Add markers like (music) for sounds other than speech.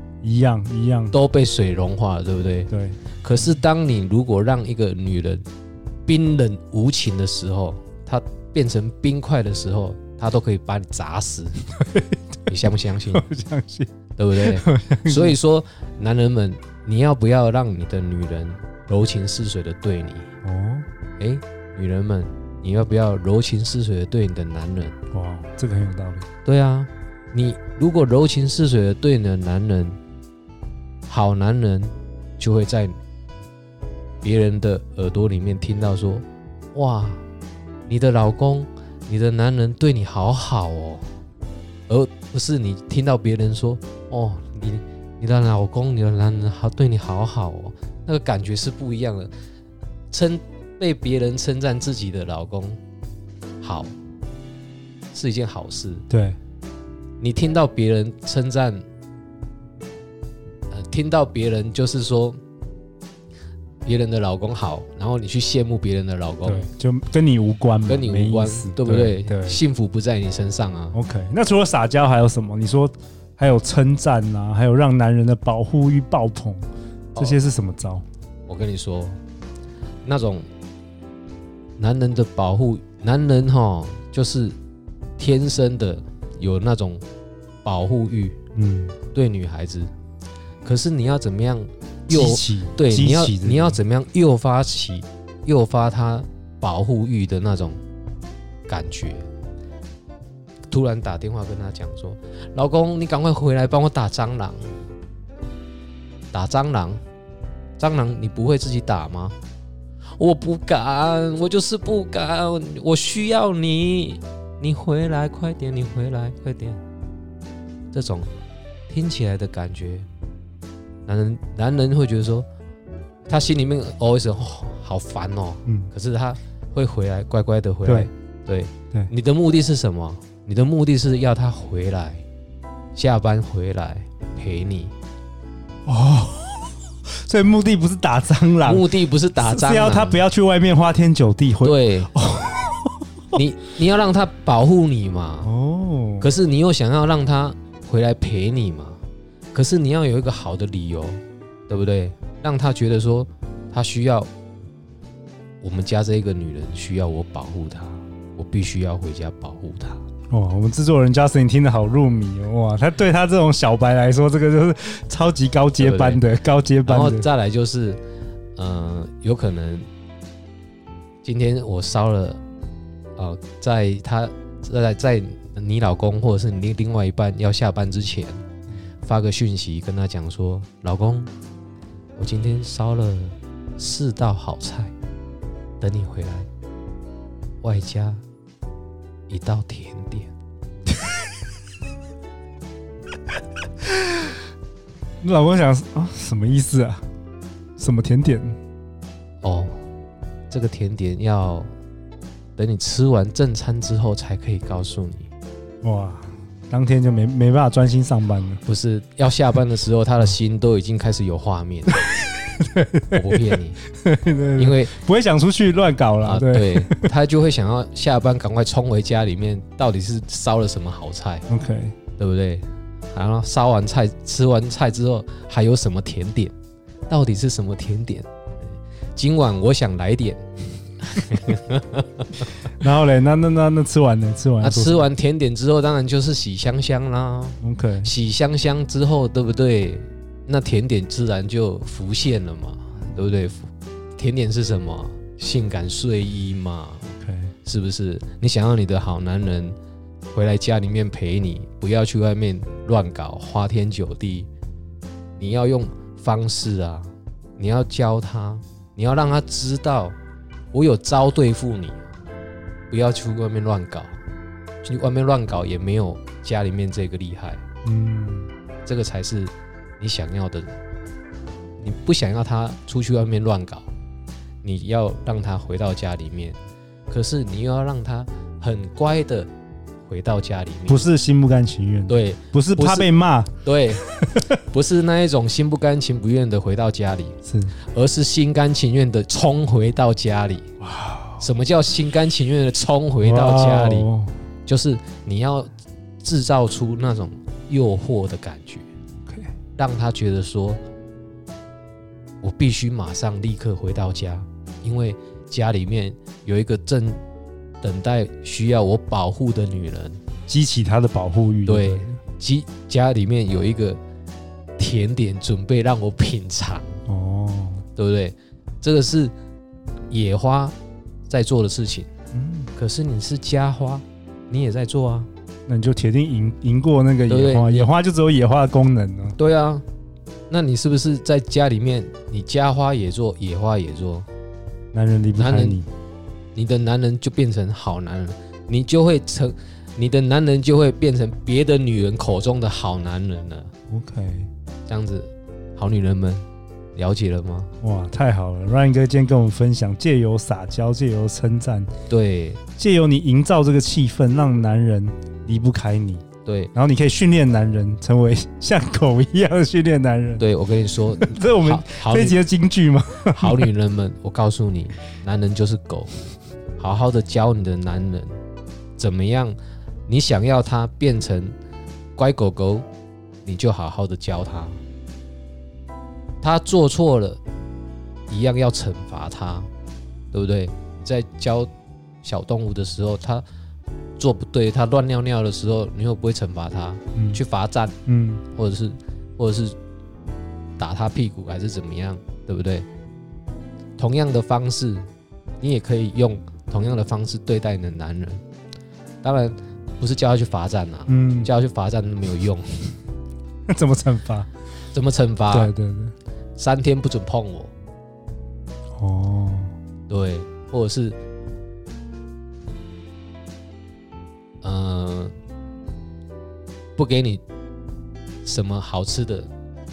一样一样，都被水融化了，对不对？对，可是当你如果让一个女人冰冷无情的时候，她变成冰块的时候，她都可以把你砸死，你相不相 (laughs) 信？我相信，对不对？所以说，男人们，你要不要让你的女人柔情似水的对你？哦，诶，女人们，你要不要柔情似水的对你的男人？哇，这个很有道理，对啊，你如果柔情似水的对你的男人，好男人就会在别人的耳朵里面听到说：“哇，你的老公，你的男人对你好好哦。”而不是你听到别人说：“哦，你你的老公，你的男人好对你好好哦。”那个感觉是不一样的。称被别人称赞自己的老公好，是一件好事。对，你听到别人称赞，呃，听到别人就是说别人的老公好，然后你去羡慕别人的老公，对，就跟你无关嘛，哦跟你无没意关思，对不对？对哦幸福不在你身上啊。 ，OK，那除了撒娇还有什么？你说还有称赞呐，还有让男人的保护欲爆棚，这些是什么招？我跟你说，那种男人的保护，男人哈就是天生的有那种保护欲嗯，对女孩子，可是你要怎么样诱激起，对，激你要起这你要种怎么样诱发起诱发他保护欲的那种感觉？突然打电话跟他讲说：“老公，你赶快回来帮我打蟑螂，打蟑螂，蟑螂你不会自己打吗？”我不敢，我就是不敢，我需要你，你回来快点，你回来快点。这种听起来的感觉，男人男人会觉得说，他心里面 always 哦好烦哦，嗯，可是他会回来，乖乖的回来。对对你的目的是什么？你的目的是要他回来，下班回来陪你。哦，所以目的不是打蟑螂，目的不是打是蟑是要螂，他不要去外面花天酒地。回 (laughs) 对，你你要让他保护你嘛。哦，可是你又想要让他回来陪你嘛？可是你要有一个好的理由，对不对？让他觉得说他需要我们家这个女人需要我保护她，我必须要回家保护她。哇，我们制作人 Justin 听得好入迷哦哇，他对他这种小白来说，这个就是超级高阶班的高阶然班后的。哦再来就是，呃，有可能今天我烧了，呃，在他在在你老公或者是你另另外一半要下班之前，发个讯息跟他讲说，老公，我今天烧了四道好菜，等你回来，外加一道甜点。老公想啊，什么意思啊？什么甜点？哦，这个甜点要等你吃完正餐之后才可以告诉你。哇，当天就没没办法专心上班了。不是要下班的时候，他的心都已经开始有画面 (laughs) 了。我不骗你，对对对，因为不会想出去乱搞啦。啊，对对他就会想要下班赶快冲回家里面，到底是烧了什么好菜， o k 对不对？然后烧完菜，吃完菜之后还有什么甜点？到底是什么甜点？今晚我想来点。然后嘞，那那那那吃完呢？吃完那、了做什啊吃么完甜点之后，当然就是喜香香啦。 OK，洗香香之后，对不对？那甜点自然就浮现了嘛，对不对？浮甜点是什么？性感睡衣嘛， OK，是不是？你想要你的好男人回来家里面陪你，不要去外面乱搞花天酒地，你要用方式啊，你要教他，你要让他知道我有招对付你，不要去外面乱搞，去外面乱搞也没有家里面这个厉害。嗯，这个才是你想要的。你不想要他出去外面乱搞，你要让他回到家里面，可是你又要让他很乖的回到家里面。不是心不甘情愿，，对不是不是怕被骂，对， (laughs) 不是那一种心不甘情不愿的回到家里，是而是心甘情愿的冲回到家里。什么叫心甘情愿的冲回到家里？哇哦就是你要制造出那种诱惑的感觉。 ，OK，让他觉得说，我必须马上立刻回到家，因为家里面有一个正等待需要我保护的女人，激起他的保护欲，对及家里面有一个甜点准备让我品尝，哦，对不对？这个是野花在做的事情，嗯，可是你是家花，你也在做啊。那你就铁定赢赢过那个对不野对花，野花就只有野花的功能哦了。对啊，那你是不是在家里面，你家花也做，野花也做？男人离不男开人你，你的男人就变成好男人，你就会成，你的男人就会变成别的女人口中的好男人了。 OK，这样子，好女人们了解了吗？哇，太好了，Ryan 哥今天跟我们分享，借由撒娇，借由称赞，对借由你营造这个气氛，让男人离不开你，对然后你可以训练男人成为像狗一样的训练男人。对，我跟你说，这是我们好好这一集女的金句吗？好女人们，我告诉你，男人就是狗，好好的教你的男人怎么样，你想要他变成乖狗狗，你就好好的教他。他做错了，一样要惩罚他，对不对？在教小动物的时候，他做不对，他乱尿尿的时候，你会不会惩罚他？嗯去罚站，嗯，或者是或者是打他屁股还是怎么样，对不对？同样的方式，你也可以用同样的方式对待你的男人。当然，不是叫他去罚站啊，嗯，叫他去罚站都没有用。 (laughs) 怎么惩罚？怎么惩罚？对对对，三天不准碰我，哦，对，或者是，呃嗯、不给你什么好吃的，